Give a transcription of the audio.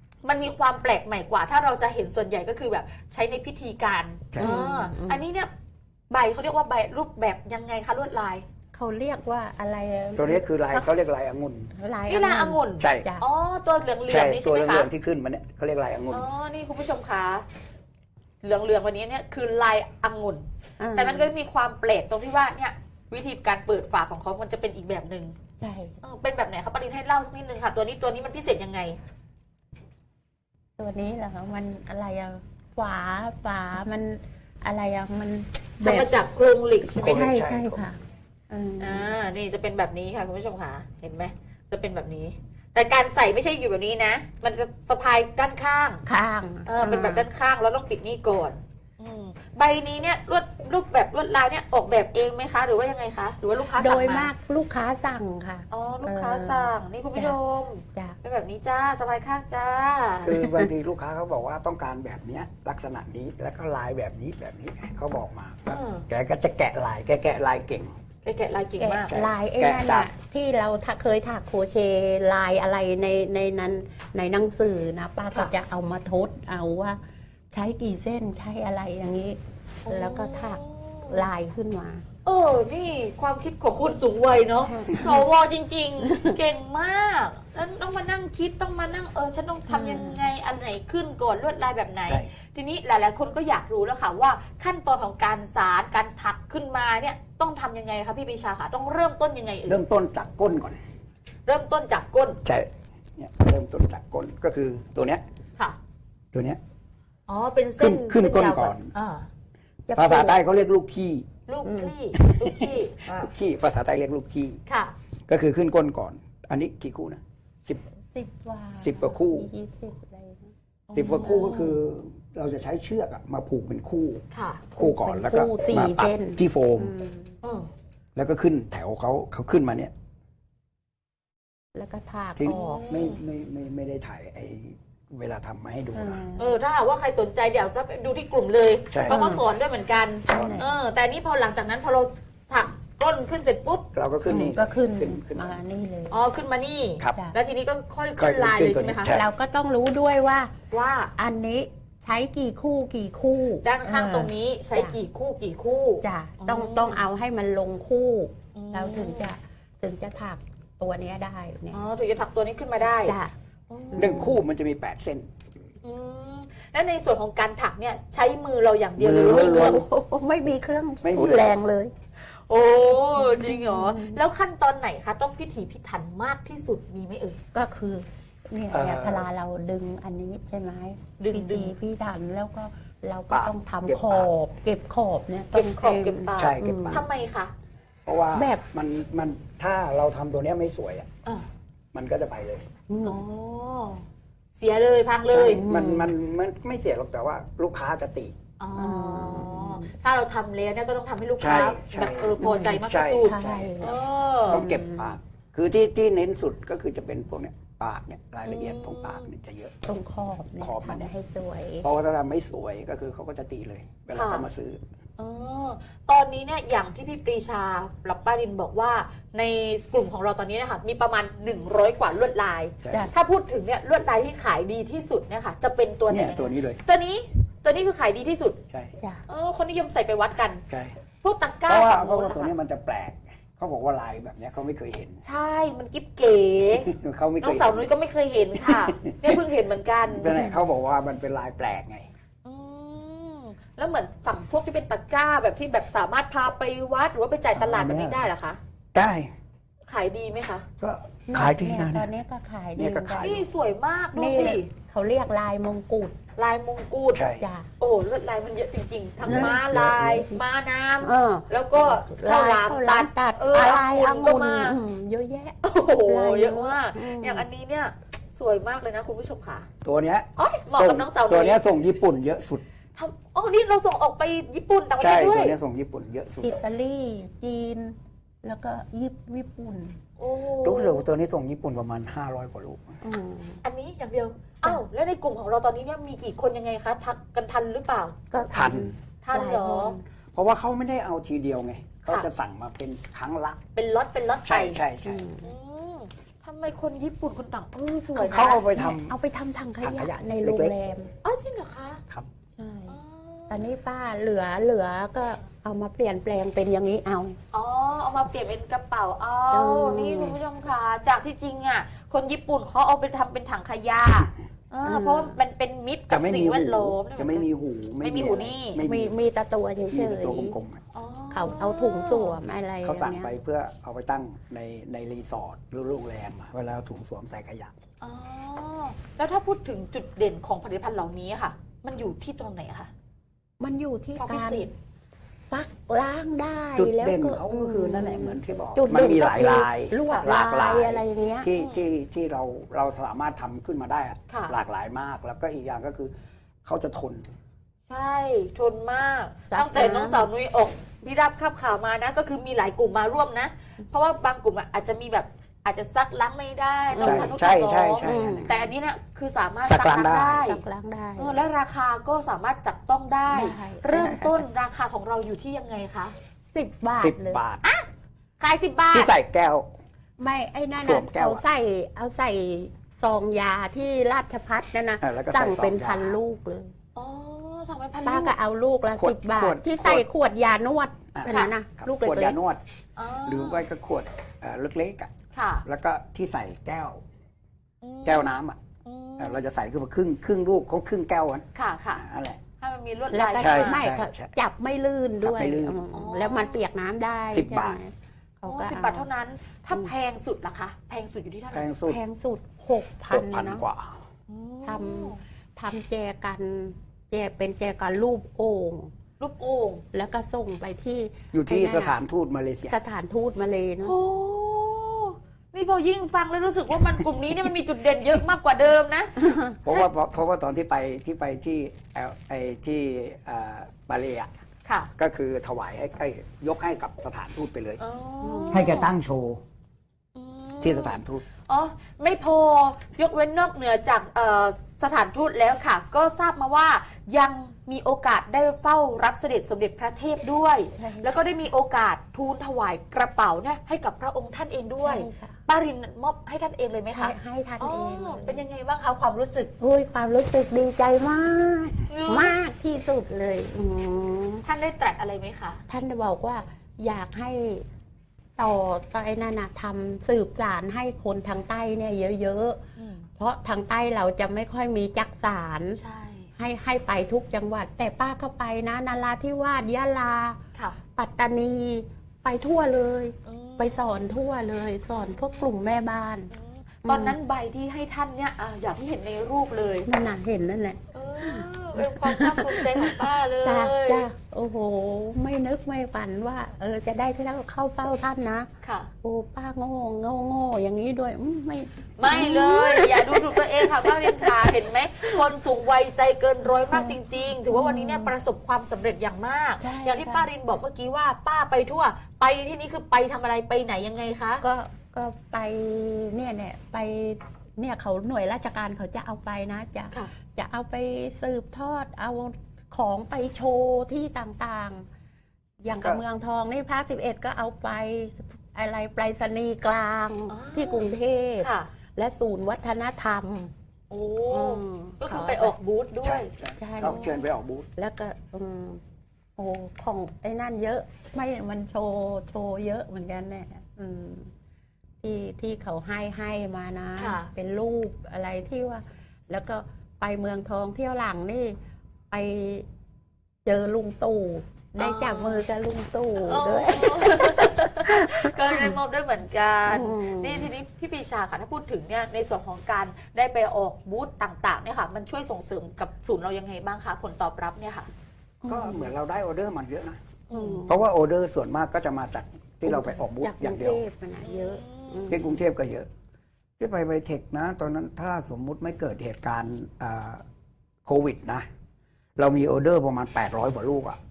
มันมีความแปลกใหม่กว่า ถ้าเราจะเห็นส่วนใหญ่ก็คือแบบใช้ในพิธีการใช่ อ่าอันนี้เนี่ย ใบเขาเรียกว่าใบรูปแบบยังไงคะลวดลาย เขาเรียกว่าอะไรอะตัวนี้คือลายเขาเรียกลายองุ่น ลายนี่ลายองุ่นใช่ จ้ะอ๋อตัวเหลืองเหลือใช่งนี่ตัใช่วไหมเหลืคะองๆที่ขึ้นมาเนี่ยเขาเรียกลายองุ่น อ๋อนี่คุณผู้ชมคะเหลืองเหลืองๆวันนี้เนี่ยคือลายองุ่น อ่าแต่มันก็มีความแปลกตรงที่ว่าเนี่ย วิธีการเปิดฝาของเขามันจะเป็นอีกแบบหนึ่งใช่เออเป็นแบบไหนคะปรินให้เล่าสักนิดนึงค่ะ ตัวนี้ตัวนี้มันพิเศษยังไง ตัวนี้เหรอคะมันอะไรอะฝาฝามัน อะไรอะมันแบทำบมาจากโครงเหล็กใช่ไหมโครงเหล็ใช่กใช่ค่ะอืมอ่านี่จะเป็นแบบนี้ค่ะคุณผู้ชมค่ะเห็นไหมจะเป็นแบบนี้ แต่การใส่ไม่ใช่อยู่แบบนี้นะ มันจะสะพายด้านข้างข้างเออเป็นแบบด้านข้างแล้วต้องปิดนี่ก่อน อืมใบนี้เนี่ยลวดรูปแบบลวดลายเนี่ยออกแบบเองไหมคะ หรือว่ายังไงคะ หรือว่าลูกค้าโดสั่งยมามากลูกค้าสั่งค่ะ อ๋อลูกค้าสั่งนี่คุณผู้ชมจ้ะ เป็นแบบนี้จ้าสะพายข้างจ้า คือบางทีลูกค้าเขาบอกว่าต้องการแบบเนี้ยลักษณะนี้แล้วก็ลายแบบนี้แบบนี้เขาบอกมาแล้วอืม แกก็จะแกะลายแกแกะลายเก่ง แกะแกะลายเก่งแกะมากใช่ลายไอ้แกะนั่นได้น่ะที่เราถ้าเคยถักโครเชต์ลายอะไรในในนั้นในหนังสือนะป้าก็ค่ะ จะเอามาทดเอาว่า ใช้กี่เส้นใช้อะไรอย่างนี้ แล้วก็ถักลายขึ้นมา เออ นี่ความคิดของคนสูงวัยเนาะ สวจริง ๆ เก่งมาก แล้วต้องมานั่งคิดต้องมานั่งเออ ฉันต้องทำยังไง อันไหนขึ้นก่อนลวดลายแบบไหน ใช่ ทีนี้หลาย ๆ คนก็อยากรู้แล้วค่ะว่าขั้นตอนของการสารการถักขึ้นมาเนี่ยต้องทำยังไงคะพี่ปีชาคะต้องเริ่มต้นยังไงเอ่ยเริ่มต้นจากก้นก่อน เริ่มต้นจากก้นใช่เนี่ยเริ่มต้นจากก้นก็คือตัวเนี้ย ค่ะ ตัวเนี้ย อ๋อเป็นเส้นขึ้นขึ้นเส้ยาวก้นก่อน อ่าจะภาษาปลูกใต้เขาเรียกลูกขี้ลูกคลี่ลูกขี้อ่าลูกขี้ ภาษาใต้เรียกลูกขี้ ค่ะ ก็คือขึ้นก้นก่อน อันนี้กี่คู่นะสิบ สิบกว่าสิบกว่าคู่ ยี่สิบอะไรนะสิบกว่าคู่ก็คือ เราจะใช้เชือกอะมาผูกเป็นคู่ ค่ะคู่ก่อนแล้วก็คู่สี่มาตัดเส้นที่โฟม อืมอืม แล้วก็ขึ้นแถวเขาเขาขึ้นมาเนี่ยแล้วก็ถากที่ออก ไม่ไม่ไม่ไม่ได้ถ่ายไอ เวลาทำมาให้ดูนะ เออถ้าหากว่าใครสนใจเดี๋ยวรับดูที่กลุ่มเลยใช่เพราะเขาสอนด้วยเหมือนกันสอน เออ แต่นี่พอหลังจากนั้นพอเราถักก้นขึ้นเสร็จปุ๊บเราก็ขึ้นนี่ก็ขึ้นขึ้นขึ้นมามานี่เลย อ๋อขึ้นมานี่ ครับ จ้ะ แล้วทีนี้ก็ค่อยค่ขึ้อยนลายเลยใช่ไหมขึ้นตัวนี้คะใช่ เราก็ต้องรู้ด้วยว่า ว่าอันนี้ใช้กี่คู่กี่คู่ด้านข้างเออตรงนี้ใช้กี่คู่กี่คู่ จ้ะต้องอ๋อ ต้องเอาให้มันลงคู่อืมเราถึงจะถึงจะถักตัวเนี้ยได้เนี่ยอ๋อถึงจะถักตัวนี้ขึ้นมาได้ จ้ะอืม หนึ่งคู่มันจะมีแปดเส้น อืมแล้วในส่วนของการถักเนี่ยใช้มือเราอย่างเดียวหรือมือว่าเครื่องโอ้โหไม่มีเครื่องไม่มีทุนแรงเลย โอ้จริงเหรอแล้วขั้นตอนไหนคะต้องพิถีพิถันมากที่สุดมีไหมเอ่ย ก็คือเนี่ยเอ่อเนี่ยพลาเราดึงอันนี้ใช่ไหมดึงพิดึธีงพิถันแล้วก็เราก็ปากต้องทำเก็บขปากอบเก็บขอบเนี่ย เก็บขอบต้งเก็บปากใช่เก็บปากทำไมคะ เพราะว่าแบบ มันมันถ้าเราทำตัวเนี้ยไม่สวยอะอ่า มันก็จะไปเลยอืมอ๋อเสียเลยพังเลยใช่มันมันมันไม่เสียหรอกแต่ว่าลูกค้าจะติ อ๋อมถ้าเราทำแล้วเนี่ยก็ต้องทำให้ลูกใช่ค้าใช่ แบบเออพอใจมากใช่ที่สุดใช่ เออต้องเก็บปาก คือที่ที่เน้นสุดก็คือจะเป็นพวกเนี้ยปากเนี่ยรายละเอียดของปากเนี่ยจะเยอะ ตรงขอบเนี่ยขอบมันเนี่ย ทำให้สวย เพราะว่าถ้าทำไม่สวยก็คือเขาก็จะตีเลย เวลาค่ะเขามาซื้อ เออตอนนี้เนี่ยอย่างที่พี่ปรีชาหลับป้ารินบอกว่า ในกลุ่มของเราตอนนี้นะคะมีประมาณ 100 กว่าลวดลาย ใช่จ้ะ ถ้าพูดถึงเนี่ยลวดลายที่ขายดีที่สุดเนี่ยค่ะ จะเป็นตัวไหนเนี่ยตัวนี้เลยตัวนี้ตัวนี้คือขายดีที่สุดใช่จ้ะ เออคนนิยมใส่ไปวัดกัน ใช่พวกตะกเพร้าราะว่าฝั่งเพราะโน้นว่านะตัวคะนี้มันจะแปลกเขาบอกว่าลายแบบเนี้ยเขาไม่เคยเห็นใช่มันกิ๊บเก๋เขาไม่เคน้องยสาวเห็นนุ้ยก็ไม่เคยเห็นค่ะเนี่ยเพิ่งเห็นเหมือนกัน เป็นไงเขาบอกว่ามันเป็นลายแปลกไงอืม แล้วเหมือนฝั่งพวกที่เป็นตะกร้าแบบที่แบบสามารถพาไปวัดหรือว่าไปจ่ายตลาดแบบนี้ได้เหรอคะ ได้ขายดีไหมคะก็ขายดีเนี่นะตอนนี้ก็ขายดีเนี่ยก็ขาย นี่สวยมากดูนี่สิเขาเรียกลายมงกุฎลายมงกุฎใช่ จ้ะ โอ้ลวดลายมันเยอะจริงๆทั้งเยอะม้าลายม้าน้เออำแล้วก็ข้าวหลามข้าวหตัลาดมตัดเอออะไรอองุ่นก็งุ่นมา อืมเยอะแยะ โอ้โหลายเยเยอะอะมากอืม อย่างอันนี้เนี่ยสวยมากเลยนะคุณผู้ชมค่ะตัวเนี้ยอ๋อเหมาะส่งกับน้องสาวตัวนุ้เนี้ยยส่งญี่ปุ่นเยอะสุด ทำอ๋อนี่เราส่งออกไปญี่ปุ่นต่างประเทใช่ศด้วตัยวเนี้ยส่งญี่ปุ่นเยอะสุด อิตาลีจีน แล้วก็ญี่ญี่ปุ่น โอ้รู้สึกว่าตัวนี้ส่งญี่ปุ่นประมาณ 500 กว่าลูกอืมอันนี้อย่างเดียวอ้าวแล้วในกลุ่มของเราตอนนี้เนี่ยมีกี่คนยังไงคะทักกันทันหรือเปล่าก็ทัน ทันเหรอ หลายคน เพราะว่าเขาไม่ได้เอาทีเดียวไงเขาค่ะจะสั่งมาเป็นครั้งละ เป็นล็อตเป็นล็อตไปใช่ใช่ใช่อืมอืมทำไมมคนญี่ปุ่นคนต่างเออสวยนะเขาเอาไปทเอาไปทำถังขถังขยะยะในโรงเล็กๆ แรม อ๋อจริงเหรอคะำครับ ใช่ อ๋อตอนนี้ป้าเหลือเหลือก็เอามาเปลี่ยนแปลงเป็นอย่างนี้เอา อ๋อเอามาเปลี่ยนเป็นกระเป๋าเอาเออ นี่คุณผู้ชมค่ะจากที่จริงอะ คนญี่ปุ่นเขาเอาไปทำเป็นถังขยะอ่าเพราะว่ามันเป็นมิตรกัจะบไม่สิ่มีงแวหูดล้อมจะไม่มีหูไม่มีหูนี่ ไม่มีมีมีแตะตัวเฉยมีแต่ตัวๆกลมๆอะอ๋อเขาเอาถุงสวมอะไรเขาสั่งอย่ไปยเพื่อเอาไปตั้งในในรีสอร์ทหรือโรงแรมอะเวลาเอาถุงสวมใส่ขยะ อ๋อแล้วถ้าพูดถึงจุดเด่นของผลิตภัณฑ์เหล่านี้ค่ะ มันอยู่ที่ตรงไหนอะคะ มันอยู่ที่ความพิการเศษ ซักล้างได้จุดแล้วเด่นก็เขาก็คือนั่นแหละเหมือนที่บอกจุดมันเด่นมีหก็ลายคือลายลวดหลากหลายอะไรอย่างเงี้ย ที่ที่ที่เราเราสามารถทำขึ้นมาได้อะค่ะ หลากหลายมาก แล้วก็อีกอย่างก็คือเขาจะทน ใช่ชนมากซักตั้งแต่น้ำน้องสาวนุ้ยออกพี่รับขับข่าวมานะ ก็คือมีหลายกลุ่มมาร่วมนะ เพราะว่าบางกลุ่มอะอาจจะมีแบบ อาจจะซักล้างไม่ได้ต้องทำทุกใช่ต่อใช่ใช่อืมอันนั้นแต่อันนี้เนี่ยคือสามารถซักล้างได้ซักล้างได้เออและราคาก็สามารถจับต้องได้ ได้ เริ่มต้นราคาของเราอยู่ที่ยังไงคะสิบบาทสิบเลยบาท ขายสิบบาทที่ใส่แก้ว ไม่ไอ้นั่นสวน่ะมแก้วเอาอะใส่เอาใส่ซองยาที่ราชพัฒนั่นนะเออแล้วก็ใส่สั่งเป็นซองยาพันลูกเลยอ๋อสั่งเป็นพันป้าลูกก็เอาลูกละขวดสิบบาขวทดที่ใส่ขวดยานวดอะเป็นนั้นนะครับลูกขวดเล็ยากนวดอ๋อหรือไม่ก็ขวดเอ่อเล็กๆอะ ค่ะ แล้วก็ที่ใส่แก้ว อืมแก้วน้ำอะอืมเออเราจะใส่ขึ้นมาครึ่งครึ่งลูกเขาครึ่งแก้วอะค่ะค่ะนั่นแหละให้มันมีลวดแล้วลายก็ใช่ไม่ใช่ก็ใช่จับไม่ลื่นด้วยจับไม่ลื่นอืมอ๋อแล้วมันเปียกน้ำได้สิบบาทใช่ไหมอ๋เขาอก็สิบบาทเท่านั้น ถ้าแพงสุดล่ะคะ แพงสุดอยู่ที่เท่าไหแพร่งสุดแพงสุดหกพัหนกพันนะกว่า อืมทำทำแจกัน แจเป็นแจกันรูปโอ่งรูปโอ่งแล้วก็ส่งไปที่อยู่ที่ไอ้นั่นสน่ะถานทูตมาเลเซียสถานทูตมาเลยเนาะ โอ้ นี่พอยิ่งฟังแล้วรู้สึกว่ามันกลุ่มนี้เนี่ยมันมีจุดเด่นเยอะมากกว่าเดิมนะ เพราะว่าเพราะเพราะว่าตอนที่ไปที่ไปที่เอ่อไอที่เอ่อมาเลอะค่ะก็คือถวายให้ไอ้ยกให้กับสถานทูตไปเลย อ๋อให้แกตั้งโชว์อืมที่สถานทูต อ๋อ ไม่พอยกเว้นนอกเหนือจากเอ่อสถานทูตแล้วค่ะ ก็ทราบมาว่ายัง มีโอกาสได้เฝ้ารับเสด็จสมเด็จพระเทพด้วย ใช่แล้วก็ได้มีโอกาสทูลถวายกระเป๋าเนี่ยให้กับพระองค์ท่านเองด้วยใช่ค่ะ ป้ารินมอบให้ท่านเองเลยไหมให้คะให้ท่านอ๋อเองเลยเป็นยังไงบ้างคะความรู้สึก โอ้ยความรู้สึกดีใจมากมากที่สุดเลยอืมท่านได้ตรัสอะไรไหมคะ ท่านบอกว่าอยากให้ต่อต่อไอ้นั่นนะทำสืบสารให้คนทางใต้เนี่ยเยอะๆ เพราะทางใต้เราจะไม่ค่อยมีจักสาร ใช่ ให้ให้ไปทุกจังหวัด แต่ป้าก็ไปนะนาราธิวาสยะลา ค่ะ ปัตตานีไปทั่วเลยอืมไปสอนทั่วเลย สอนพวกกลุ่มแม่บ้านอืมตอนนั้นใบที่ให้ท่านเนี่ยอะอย่างที่เห็นในรูปเลยนั่นน่ะเห็นนั่นแหละ เออ เป็นความภาคภูมิใจของป้าเลย จ้าจ้าโอ้โห ไม่นึกไม่ฝันว่า เออจะได้เข้าเข้าเฝ้าท่านนะ ค่ะ โอ้ป้าโง่โง่โง่อย่างนี้ด้วยอืมไม่ ไม่เลย อย่าดูถูกตัวเองค่ะป้าเรียนขาเห็นไหม คนสูงวัยใจเกินร้อยมากจริง ๆ ถือว่าวันนี้เนี่ยประสบความสำเร็จอย่างมาก ใช่อย่างที่ค่ะ ป้ารินบอกเมื่อกี้ว่าป้าไปทั่ว ไปที่นี่คือไปทำอะไรไปไหนยังไงคะ ก็ก็ไปเนี่ยเนี่ยไป เนี่ยเขาหน่วยราชการเขาจะเอาไปนะจะค่ะจะเอาไปสืบทอดเอาของไปโชว์ที่ต่างๆ อย่างกับก็เมืองทองนี่ภาคสิบเอ็ดก็เอาไปอะไรไปรษณีย์กลางอ๋อ ที่กรุงเทพค่ะ และศูนย์วัฒนธรรมโอ้อืมก็คือไปออกบูธด้วใช่ย ใช่ใช่เขาเชิญไปออกบูธแล้วก็อืมโอ้ของไอ้นั่นเยอะ ไม่มันโชว์โชว์เยอะเหมือนกันเนี่ยอืม ที่ที่เขาให้ให้มานะ ค่ะ เป็นรูปอะไรที่ว่า แล้วก็ไปเมืองทองเที่ยวหลังนี่ ไปเจอลุงตู่ได้จับมือกับลุงตู่ด้วยก็ได้มอบด้วยเหมือนกันอืม นี่ทีนี้พี่ปีชาค่ะถ้าพูดถึงเนี่ยในส่วนของการได้ไปออกบูธต่างๆเนี่ยค่ะ มันช่วยส่งเสริมกับศูนย์เรายังไงบ้างคะผลตอบรับเนี่ยค่ะก็เหมือนเราได้ออเดอร์มันเยอะนะ อืม เพราะว่าออเดอร์ส่วนมากก็จะมาจากที่เราไปออกบูธจากกอรุย่างงเดีเทยวพอะนะเยอะ อืม ที่กรุงเทพก็เยอะ ที่ไปไปเทคนะ ตอนนั้นถ้าสมมุติไม่เกิดเหตุการณ์อ่าโควิดนะ เรามีออเดอร์ประมาณ 800กว่าลูกอะ